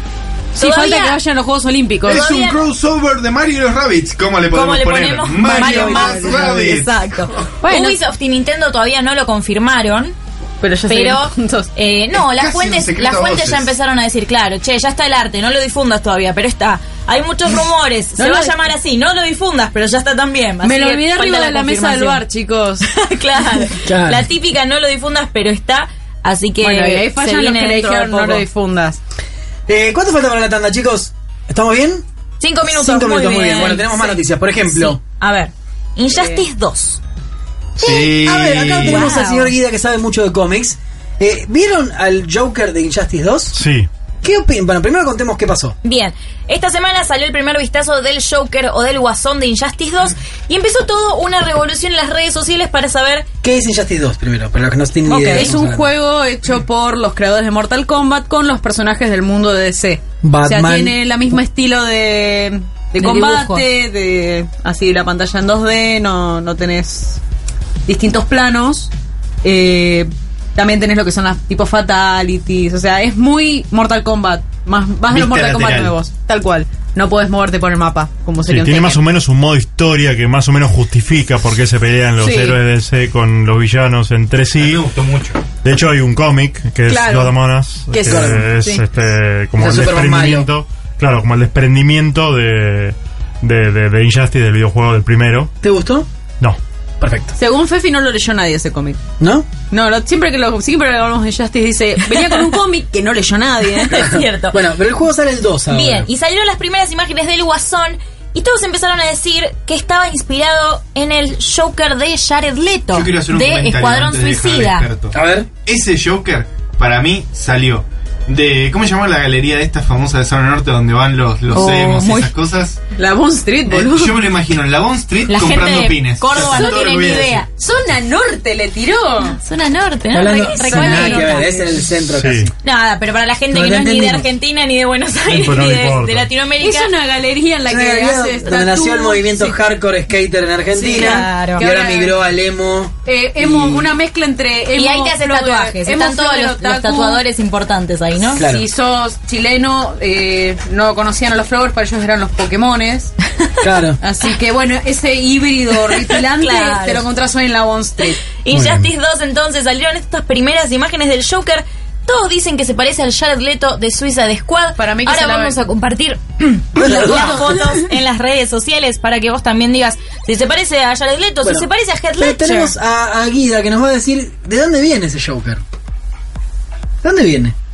Sí, Todavía- falta que vayan los Juegos Olímpicos. Es un crossover de Mario y los Rabbits. ¿Cómo le podemos ¿Cómo le poner? ponemos? Mario, más Rabbits. Exacto. Ubisoft y Nintendo todavía no lo confirmaron. Pero ya se Pero, vieron juntos. eh, no, Es casi las un fuentes, secreto las a fuentes ya voces. empezaron a decir, claro, che, ya está el arte, no lo difundas todavía, pero está. Hay muchos rumores, No se lo va a dif- llamar así, no lo difundas, pero ya está también. así Me lo que olvidé falta arriba de la mesa del confirmación. bar, chicos. claro. Claro. La típica no lo difundas, pero está. Así que bueno, y ahí se fallan los viene que le dentro de dijeron no poco". lo difundas. Eh, ¿Cuánto falta para la tanda, chicos? ¿Estamos bien? Cinco minutos. Cinco muy minutos, muy bien. bien. Bueno, tenemos más Sí. noticias. Por ejemplo. A ver. Eh. Injustice 2. Sí. A ver, acá tenemos Wow. eh, al señor Guida que sabe mucho de cómics. Eh, ¿Vieron al Joker de Injustice 2? Sí. ¿Qué opinan? Bueno, primero contemos qué pasó. Bien, esta semana salió el primer vistazo del Joker o del Guasón de Injustice 2 y empezó todo una revolución en las redes sociales para saber ¿Qué es Injustice 2 primero? Para los que no tienen ni Ok, idea. de es cómo un se juego hecho por los creadores de Mortal Kombat con los personajes del mundo de DC. O sea, Batman. tiene el mismo estilo de, de De combate, de así la pantalla en 2D, no, no tenés distintos planos. Eh, también tenés lo que son las tipo fatalities, o sea, es muy Mortal Kombat, más, más de Vista los Mortal Kombat lateral. nuevos, tal cual. No podés moverte por el mapa, como Sí, sería un tiene Tekken. más o menos un modo historia que más o menos justifica por qué se pelean los Sí. héroes de DC con los villanos entre sí. me gustó mucho. De hecho, hay un cómic que es Claro. Godamonas, Que que es- es, sí. este, como Es el el Superman desprendimiento. Claro, como el desprendimiento de, de, de, de Injustice del videojuego del primero. ¿Te gustó? No. Perfecto. Según Fefi no lo leyó nadie ese cómic. ¿No? No, lo- siempre que lo siempre que hablamos de Justice dice, venía con un cómic que no leyó nadie. Es cierto. Bueno, pero el juego sale el Ah, 2 ahora. Bien, y salieron las primeras imágenes del Guasón y todos empezaron a decir que estaba inspirado en el Joker de Jared Leto, Yo quiero hacer un de comentario Escuadrón antes de dejar al Suicida. experto. Ese Joker, para mí, salió de. ¿Cómo se llama la galería de esta famosa de zona norte donde van los, los Oh, emos y muy- esas cosas? La Bond Street, Eh, boludo. yo me lo imagino en la Bond Street La comprando gente de pines. Córdoba Eso no es todo tiene lo que ni voy a idea. decir. Zona norte le tiró. Zona norte, Ah, ¿no? Hablando- Re- sin recuerda nada la que ver, nota. es en el centro Sí. casi. Nada, pero para la gente No, que no la es ni de entendimos. Argentina, ni de Buenos Aires, pero no ni de, importa. de Latinoamérica. Es una galería en la Es que una galería hace donde nació el movimiento hardcore skater en Argentina Sí, claro. y ahora Que ahora- migró al emo. Eh, emo, una mezcla entre emo, y ahí te hacen flor de- tatuajes. emo, Están flor todos de los, los otaku. tatuadores importantes ahí, ¿no? Claro. Si sos chileno, eh, no conocían a los flowers, para ellos eran los Pokémones. Claro. Así que bueno, ese híbrido horripilante Claro. te lo encontrás hoy en la Bond Street. Injustice 2 entonces salieron estas primeras imágenes del Joker. Todos dicen que se parece al Jared Leto de Suiza de Squad. Para mí que Ahora se la vamos ven. a compartir las fotos en las redes sociales para que vos también digas si se parece a Jared Leto, Bueno, si se parece a Heath Pero Ledger. tenemos a, a Guida que nos va a decir de dónde viene ese Joker. ¿De dónde viene?